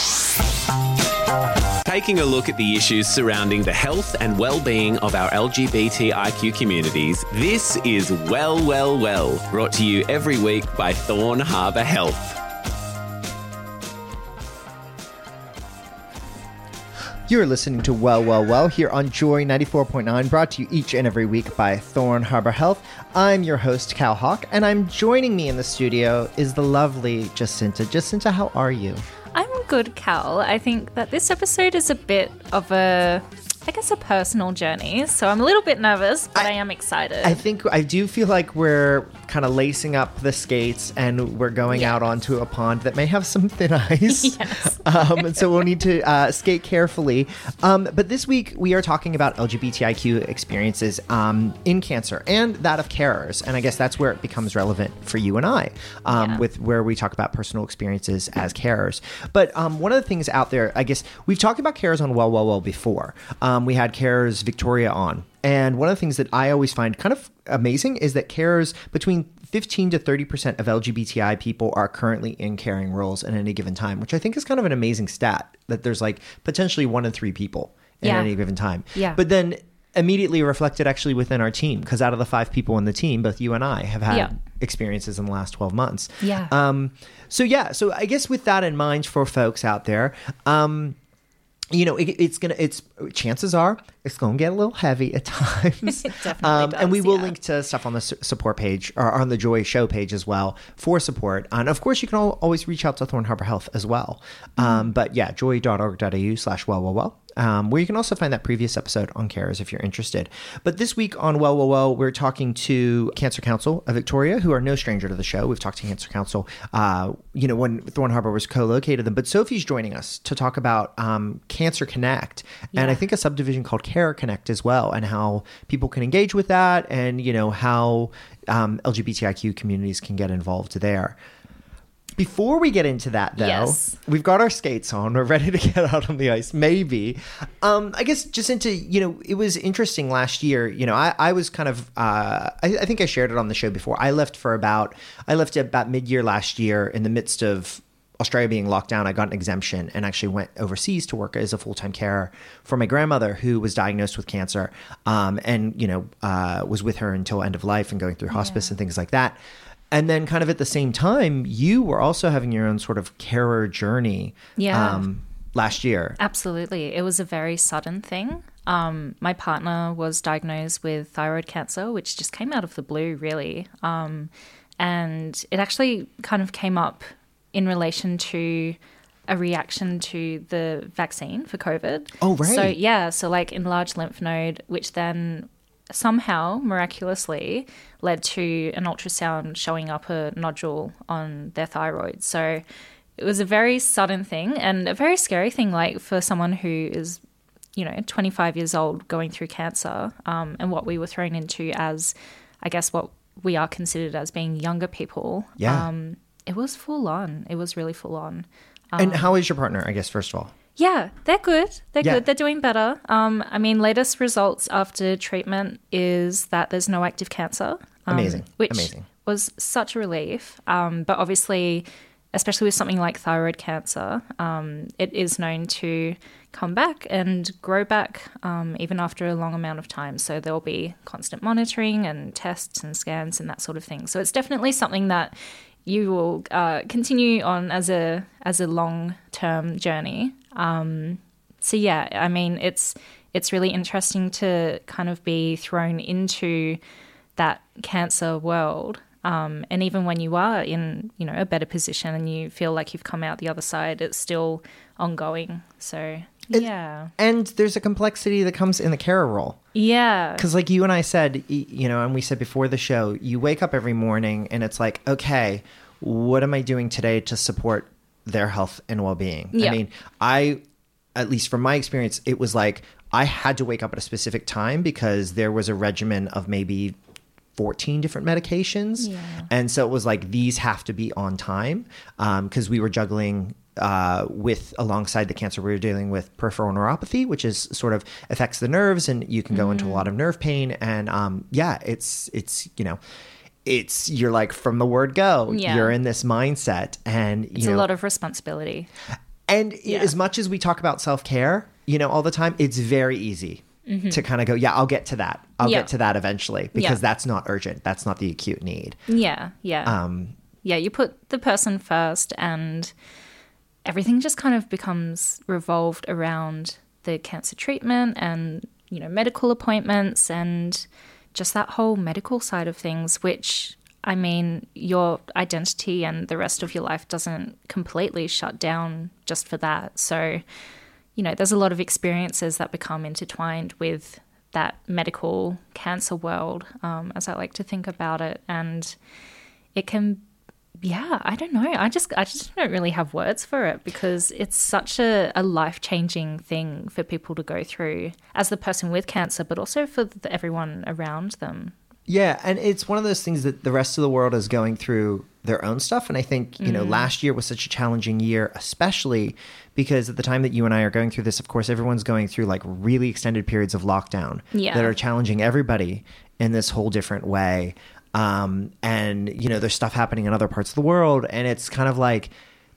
Taking a look at the issues surrounding the health and well-being of our LGBTIQ communities, this is Well, Well, Well, brought to you every week by Thorn Harbour Health. You're listening to Well, Well, Well here on Joy 94.9, brought to you each and every week by Thorn Harbour Health. I'm your host, Cal Hawk, and I'm joining me in the studio is the lovely Jacinta. Jacinta, how are you? I'm good, Cal. I think that this episode is a bit of a I guess a personal journey. So I'm a little bit nervous, but I, I am excited. I think I do feel like we're kind of lacing up the skates and we're going yes. out onto a pond that may have some thin ice. Yes. um, and so we'll need to uh, skate carefully. Um, but this week we are talking about LGBTIQ experiences um, in cancer and that of carers. And I guess that's where it becomes relevant for you and I, um, yeah. with where we talk about personal experiences as carers. But um, one of the things out there, I guess we've talked about carers on Well, Well, Well before. Um, we had carers Victoria on and one of the things that I always find kind of amazing is that carers between 15 to 30% of LGBTI people are currently in caring roles at any given time, which I think is kind of an amazing stat that there's like potentially one in three people at yeah. any given time. Yeah. But then immediately reflected actually within our team because out of the five people in the team, both you and I have had yeah. experiences in the last 12 months. Yeah. Um, so yeah, so I guess with that in mind for folks out there, um, you know, it, it's gonna. It's chances are it's gonna get a little heavy at times. um, does, and we will yeah. link to stuff on the support page or on the Joy Show page as well for support. And of course, you can always reach out to Thorn Harbour Health as well. Mm-hmm. Um, but yeah, joy.org.au slash well well well um, where you can also find that previous episode on carers if you're interested. But this week on Well, Well, Well, we're talking to Cancer Council of Victoria, who are no stranger to the show. We've talked to Cancer Council, uh, you know, when Thorn Harbour was co-located them. But Sophie's joining us to talk about um, Cancer Connect, yeah. and I think a subdivision called Care Connect as well, and how people can engage with that, and you know how um, LGBTIQ communities can get involved there. Before we get into that, though, yes. we've got our skates on. We're ready to get out on the ice. Maybe. Um, I guess just into, you know, it was interesting last year. You know, I, I was kind of, uh, I, I, think I shared it on the show before. I left for about, I left about mid year last year in the midst of Australia being locked down. I got an exemption and actually went overseas to work as a full time carer for my grandmother who was diagnosed with cancer um, and, you know, uh, was with her until end of life and going through hospice yeah. and things like that. And then, kind of at the same time, you were also having your own sort of carer journey. Yeah. Um, last year. Absolutely. It was a very sudden thing. Um, my partner was diagnosed with thyroid cancer, which just came out of the blue, really. Um, and it actually kind of came up in relation to a reaction to the vaccine for COVID. Oh, right. So, yeah, so like enlarged lymph node, which then somehow miraculously led to an ultrasound showing up a nodule on their thyroid. So it was a very sudden thing and a very scary thing, like for someone who is, you know, 25 years old going through cancer um, and what we were thrown into as, I guess, what we are considered as being younger people. Yeah. Um, it was full on. It was really full on. Um, and how is your partner, I guess, first of all? Yeah, they're good. They're yeah. good. They're doing better. Um, I mean, latest results after treatment is that there's no active cancer. Um, Amazing. Which Amazing. was such a relief. Um, but obviously, especially with something like thyroid cancer, um, it is known to come back and grow back um, even after a long amount of time. So there'll be constant monitoring and tests and scans and that sort of thing. So it's definitely something that you will uh, continue on as a as a long term journey. Um, so yeah, I mean it's it's really interesting to kind of be thrown into that cancer world. Um, and even when you are in, you know, a better position and you feel like you've come out the other side, it's still ongoing. So yeah. and there's a complexity that comes in the carer role. Yeah. Because, like you and I said, you know, and we said before the show, you wake up every morning and it's like, okay, what am I doing today to support their health and well being? Yeah. I mean, I, at least from my experience, it was like I had to wake up at a specific time because there was a regimen of maybe 14 different medications. Yeah. And so it was like, these have to be on time because we were juggling uh, with alongside the cancer, we were dealing with peripheral neuropathy, which is sort of affects the nerves, and you can go into a lot of nerve pain. And um, yeah, it's it's you know, it's you're like from the word go, Yeah. you're in this mindset, and you It's know, a lot of responsibility. and Yeah. as much as we talk about self care, you know, all the time, it's very easy to kind of go, yeah, I'll get to that. I'll Mm-hmm. Yeah. get to that eventually because that's not urgent. That's not the acute need. Yeah, yeah. Um, yeah, you put the person first and everything just kind of becomes revolved around the cancer treatment and, you know, medical appointments and just that whole medical side of things, which I mean, your identity and the rest of your life doesn't completely shut down just for that. So, you know, there's a lot of experiences that become intertwined with that medical cancer world, um, as I like to think about it. And it can yeah i don't know i just i just don't really have words for it because it's such a, a life-changing thing for people to go through as the person with cancer but also for the, everyone around them Yeah, and it's one of those things that the rest of the world is going through their own stuff. And I think, you Mm. know, last year was such a challenging year, especially because at the time that you and I are going through this, of course, everyone's going through like really extended periods of lockdown Yeah. that are challenging everybody in this whole different way. Um, and, you know, there's stuff happening in other parts of the world. And it's kind of like,